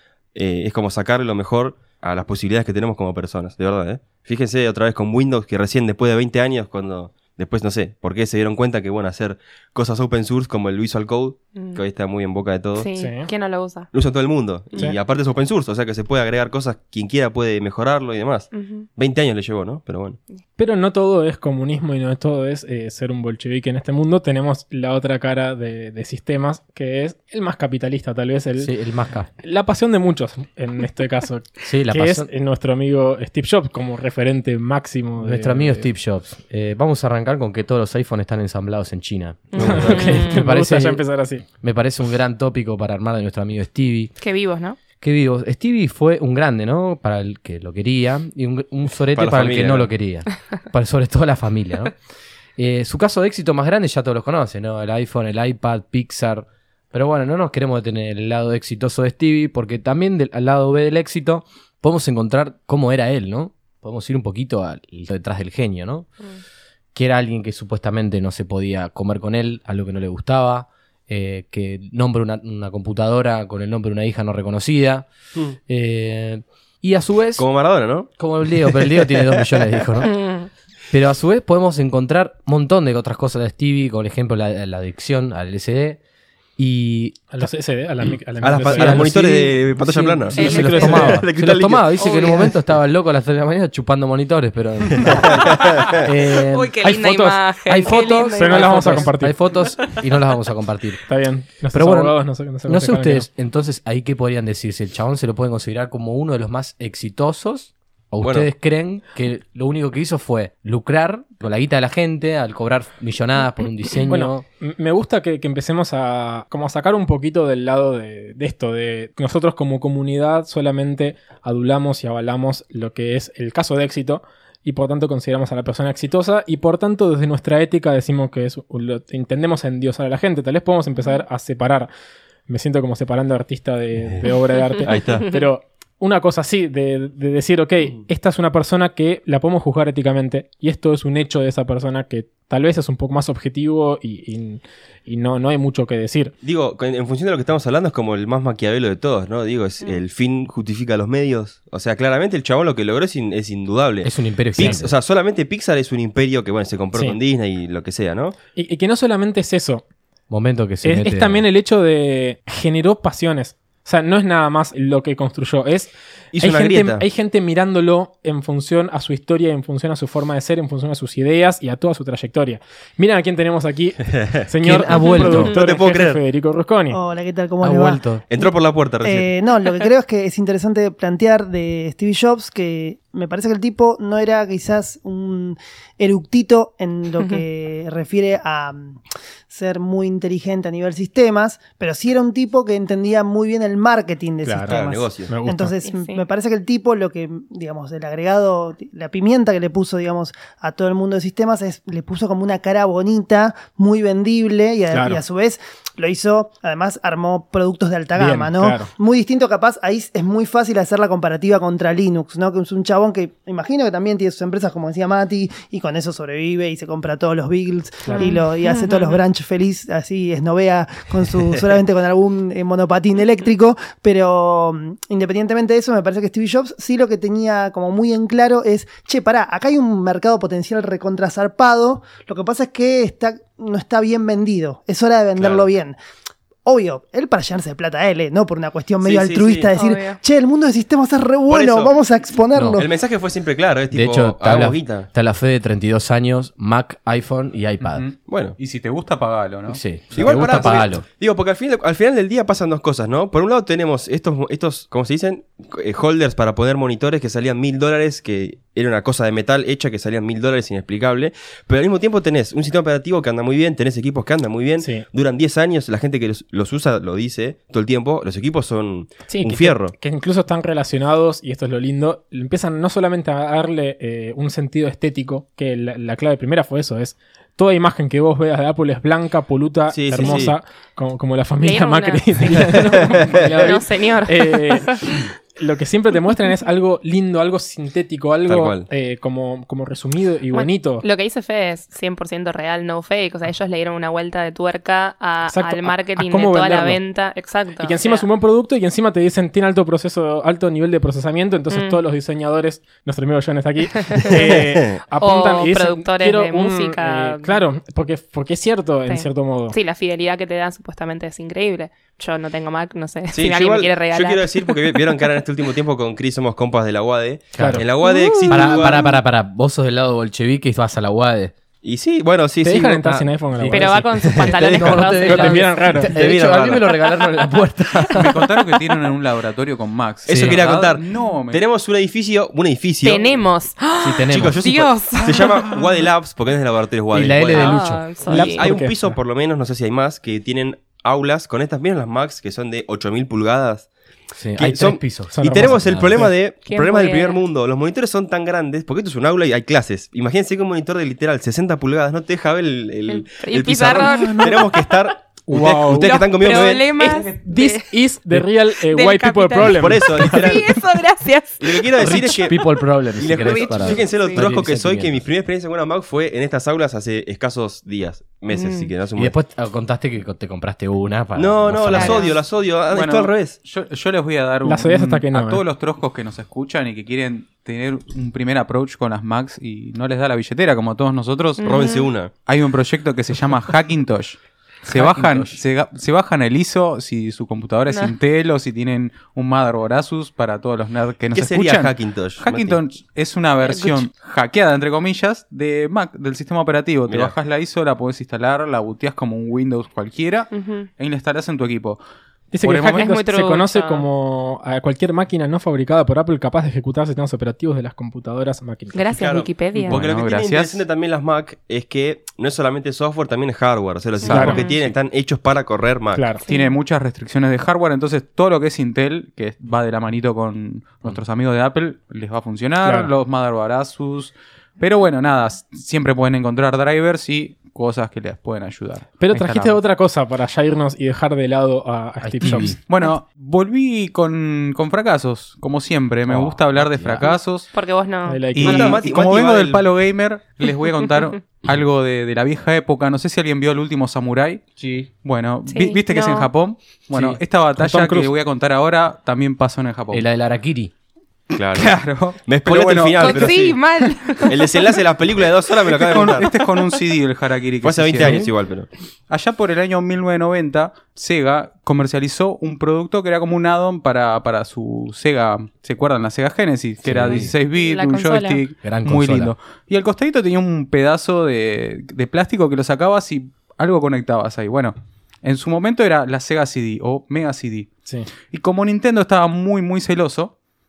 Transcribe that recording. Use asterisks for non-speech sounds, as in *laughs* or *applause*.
eh, es como sacarle lo mejor a las posibilidades que tenemos como personas, de verdad. ¿eh? Fíjense otra vez con Windows, que recién después de 20 años, cuando después no sé por qué se dieron cuenta que, bueno, hacer cosas open source como el Visual Code, Mm. que hoy está muy en boca de todos, Sí. Sí. ¿Quién no lo usa? lo usa todo el mundo. Sí. Y aparte es open source, o sea que se puede agregar cosas, quien quiera puede mejorarlo y demás. Ujú. 20 años le llevó, ¿no? Pero bueno. Pero no todo es comunismo y no todo es eh, ser un bolchevique en este mundo. Tenemos la otra cara de, de sistemas, que es el más capitalista, tal vez. El, Sí, el más ca- La pasión de muchos, en este caso. Sí, la que pasión. es eh, nuestro amigo Steve Jobs como referente máximo. de- Nuestro amigo de- Steve Jobs. Eh, vamos a arrancar con que todos los iPhones están ensamblados en China. *laughs* Mm. Me, Me parece- gusta ya empezar así. Me parece un gran tópico para armar de nuestro amigo Stevie. Qué vivos, ¿no? Que vivo, Stevie fue un grande, ¿no? Para el que lo quería y un, un sorete Para la para, el que familia, no ¿no? *laughs* lo quería. Para, sobre todo la familia, ¿no? Eh, su caso de éxito más grande ya todos los conocen, ¿no? El iPhone, el iPad, Pixar. Pero bueno, no nos queremos detener en el lado exitoso de Stevie porque también del, al lado B del éxito podemos encontrar cómo era él, ¿no? Podemos ir un poquito al- detrás del genio, ¿no? que era alguien que supuestamente no se podía comer con él, algo que no le gustaba, eh, que nombra una, una computadora con el nombre de una hija no reconocida. eh, y a su vez, Como Maradona, ¿no? como el Leo, pero el Leo tiene dos millones, dijo, ¿no? *laughs* Mm. Pero a su vez podemos encontrar un montón de otras cosas de Stevie, como por ejemplo la, la adicción al LSD. Y A los SD, a la, mic- a la A las, pa- microSD. a los monitor- monitores sí, de pantalla sí, plana. sí, El se los LCD. *laughs* tomaba. De Se cristal los tomaba. Dice que en un Obvio. momento estaba el loco a las 3 de la mañana chupando monitores, pero. *laughs* Eh, Uy, qué hay linda fotos- imagen, Hay qué fotos. linda Pero no hay las vamos a fotos, compartir. Hay fotos y no las vamos a compartir. Está bien. Nuestros Pero bueno, abogados no, sé- se No sé contestan que ustedes, entonces, ahí qué podrían decir. Si el chabón se lo pueden considerar como uno de los más exitosos, o Bueno. ustedes creen que lo único que hizo fue lucrar con la guita de la gente al cobrar millonadas por un diseño. Bueno, M- Me gusta que, que empecemos a como a sacar un poquito del lado de, de esto, de que nosotros como comunidad solamente adulamos y avalamos lo que es el caso de éxito y por tanto consideramos a la persona exitosa y por tanto desde nuestra ética decimos que es, un- lo- intendemos endiosar a la gente, tal vez podemos empezar a separar, me siento como separando artista de, de obra de arte, Ahí está. pero una cosa así, de, de decir, ok, esta es una persona que la podemos juzgar éticamente y esto es un hecho de esa persona que tal vez es un poco más objetivo y, y- y no, no hay mucho que decir. Digo, con- en función de lo que estamos hablando, es como el más maquiavelo de todos, ¿no? Digo, es, el fin justifica los medios. O sea, claramente el chabón lo que logró es, in- es indudable. es un imperio Pix- gigante. o sea, solamente Pixar es un imperio que, bueno, se compró Sí. con Disney y lo que sea, ¿no? Y, y que no solamente es eso, Momento que se es, mete- es también el hecho de generó pasiones. O sea, no es nada más lo que construyó, es Hizo hay, una gente, grieta. hay gente mirándolo en función a su historia, en función a su forma de ser, en función a sus ideas y a toda su trayectoria. Miren a quién tenemos aquí, *laughs* señor ¿Quién ha vuelto? productor No te en puedo jefe creer. Oh. Federico Rusconi. Hola, ¿qué tal? ¿Cómo ha le va? vuelto. Entró por la puerta recién. Eh, no, lo que creo es que es interesante plantear de Steve Jobs que me parece que el tipo no era quizás un eructito en lo que refiere a mm, ser muy inteligente a nivel sistemas, pero sí era un tipo que entendía muy bien el marketing de Claro, Claro, sistemas. negocio. Me gusta. Entonces, Sí, m- sí. me parece que el tipo, lo que, digamos, el agregado, la pimienta que le puso, digamos, a todo el mundo de sistemas, es, le puso como una cara bonita, muy vendible, y a, Claro. y a su vez lo hizo, además, armó productos de alta Bien, gama, ¿no? claro. Muy distinto, capaz, ahí es- es muy fácil hacer la comparativa contra Linux, ¿no? Que es un chabón que, imagino que también tiene sus empresas, como decía Mati, y con eso sobrevive y se compra todos los Beagles Claro. y, lo, y hace todos los branch feliz, así, esnovea *laughs* con su, solamente con algún eh, monopatín eléctrico, pero mm, independientemente de eso, me parece que Steve Jobs sí lo que tenía como muy en claro es, che, pará, acá hay un mercado potencial recontrazarpado, lo que pasa es que está, no está bien vendido, es hora de venderlo Claro. bien. Obvio, él para llenarse de plata él, eh, no por una cuestión Sí, medio sí, altruista sí. de decir, Obvio. che, el mundo de sistemas es re bueno, eso. vamos a exponerlo. No. El mensaje fue siempre claro, es tipo, de hecho, está hagamos la, guita. está la fe de 32 años, Mac, iPhone y iPad. Ujú. Bueno. Y si te gusta, pagalo, ¿no? Sí. Si Igual te pará, gusta, porque- pagalo. Digo, porque al, fin- al final del día pasan dos cosas, ¿no? Por un lado tenemos estos, estos ¿cómo se dicen? Eh, holders para poner monitores que salían mil dólares, que era una cosa de metal hecha que salían mil dólares inexplicable. Pero al mismo tiempo tenés un sistema operativo que anda muy bien, tenés equipos que andan muy bien, Sí. duran 10 años, la gente que los, los usa lo dice todo el tiempo, los equipos son Sí, un que- fierro. Que incluso están relacionados, y esto es lo lindo, empiezan no solamente a darle eh, un sentido estético, que la, la clave primera fue eso, es toda imagen que vos veas de Apple es blanca, poluta, Sí, sí, hermosa, Como, como la familia dieron una- *laughs* Macri. sí. No, señor. Eh, lo que siempre te muestran es algo lindo, algo sintético, Tal algo cual. eh, como, como resumido y Bueno, bonito. Lo que dice Fede es 100% real, no fake. O sea, ellos le dieron una vuelta de tuerca a- Exacto, a- al marketing a cómo de toda la venderlo. venta. Exacto. Y que encima o es sea, un buen producto y que encima te dicen tiene alto proceso, alto nivel de procesamiento, entonces Mm. todos los diseñadores, nuestro amigo John está *laughs* aquí, eh, apuntan O y dicen, productores "Quiero de un, música". eh, claro, porque, porque es cierto, en Sí. cierto modo. Sí, la fidelidad que te dan supuestamente es increíble. Yo no tengo Mac, no sé *laughs* Sí, si yo, alguien igual- me quiere yo regalar. quiero decir, porque vi- vieron que ahora en este último tiempo con Chris somos compas de la UADE. Claro. En la Uh. UADE existe. un Pará, lugar- pará, pará, pará. Vos sos del lado bolchevique y vas a la UADE. Y sí, bueno, sí, te sí. dejan no- entrar ah, sin iPhone a la sí. Pero guardia, va con *laughs* sus pantalones No, no te cortados. dejan. Pero te y miran raro. De Te hecho, miran a mí raro. me lo regalaron en *laughs* la puerta. Me contaron que tienen un laboratorio con Max. Ah, Eso Sí. quería contar. No, me... Tenemos un edificio, un edificio. Tenemos. Ah, Sí, tenemos. Chicos, yo soy- Dios. se llama Wade Labs porque es de laboratorios Wade. Y la L Wade de Labs. Lucho. Ah, soy- Laps- Hay un Orquesta. piso, por lo menos, no sé si hay más, que tienen aulas con estas mismas las Max que son de 8000 pulgadas. Sí, que hay son- tres pisos. son y hermosas. tenemos el problema de ¿Quién problema del pudiera? primer mundo. Los monitores son tan grandes, porque esto es un aula y hay clases. Imagínense que un monitor de literal 60 pulgadas no te deja ver el, el- El- el el pizarrón. pizarrón. Tenemos que estar. Ustedes, Wow. ustedes que Los están ¿eh? conmigo me ven. problemas This de- is the real eh, del white people capital. problem. Por eso, literal. Sí, eso, gracias. Lo que quiero decir es que. People problems. Y si les querés, juro, para- fíjense lo Sí. trosco que soy, que mi sentimientos. primera experiencia con una Mac fue en estas aulas hace escasos días, meses, Mm. si que no hace un Y después ah, contaste que co- te compraste una para. No, no, saber. las Claro. odio, las odio. Ah, Bueno, es todo al revés. Yo, yo les voy a dar un, Las odias hasta que no, a eh. todos los troscos que nos escuchan y que quieren tener un primer approach con las Macs y no les da la billetera como a todos nosotros. Róbense una. Hay un proyecto que se llama Hackintosh. Se bajan, se, ga- se bajan el ISO si su computadora es No. Intel o si tienen un motherboard Asus para todos los nerds que nos ¿Qué sería escuchan. Hackintosh? Martín? Hackintosh es una versión hackeada, entre comillas, de Mac, del sistema operativo. Te Mirá. bajas la ISO, la podés instalar, la booteás como un Windows cualquiera Ujú. e instalás en tu equipo. Dice Por que el Hackintosh momento es se muy conoce trucha. como a cualquier máquina no fabricada por Apple capaz de ejecutar sistemas operativos de las computadoras Macintosh. Gracias, Claro. Wikipedia. Bueno, Porque lo que gracias. tiene interesante también las Mac es que no es solamente software, también es hardware. O sea, los equipos Claro. que tienen están hechos para correr Mac. Claro. Tiene muchas restricciones de hardware, entonces todo lo que es Intel, que va de la manito con nuestros amigos de Apple, les va a funcionar, Mm. Claro. los motherboard Asus. Pero bueno, nada, s- siempre pueden encontrar drivers y cosas que les pueden ayudar. Pero a trajiste instalarlo. otra cosa para ya irnos y dejar de lado a, a A Steve Stevie. Jobs. Bueno, volví con, con fracasos, como siempre. Me Oh, gusta hablar de Mati, ah. fracasos. Porque vos no. Ahí la Y, icona. Mati, Mati, y como Mati vengo va del del- palo gamer, les voy a contar *laughs* algo de, de la vieja época. No sé si alguien vio el último Samurai. Sí. Bueno, Sí, vi- viste que es en no. Japón. Bueno, Sí. esta Con batalla Tom que Cruise. les voy a contar ahora también pasó en el Japón. Eh, La del Arakiri. Claro. *laughs* Claro. Me Pero spoilaste el final, Con- pero sí, sí. *laughs* mal. El desenlace de las películas de dos horas me lo Este acaba es, de con, contar. este es con un CD el Harakiri. que Fue hace se 20 hicieron. años igual, pero. Allá por el año 1990, Sega comercializó un producto que era como un add-on para, para su Sega, ¿se acuerdan? La Sega Genesis, que Sí. era 16 bits, La un consola. joystick, Gran muy consola. lindo. Y al costadito tenía un pedazo de, de plástico que lo sacabas y algo conectabas ahí. Bueno, en su momento era la Sega CD o Mega CD. Sí. Y como Nintendo estaba muy, muy celoso,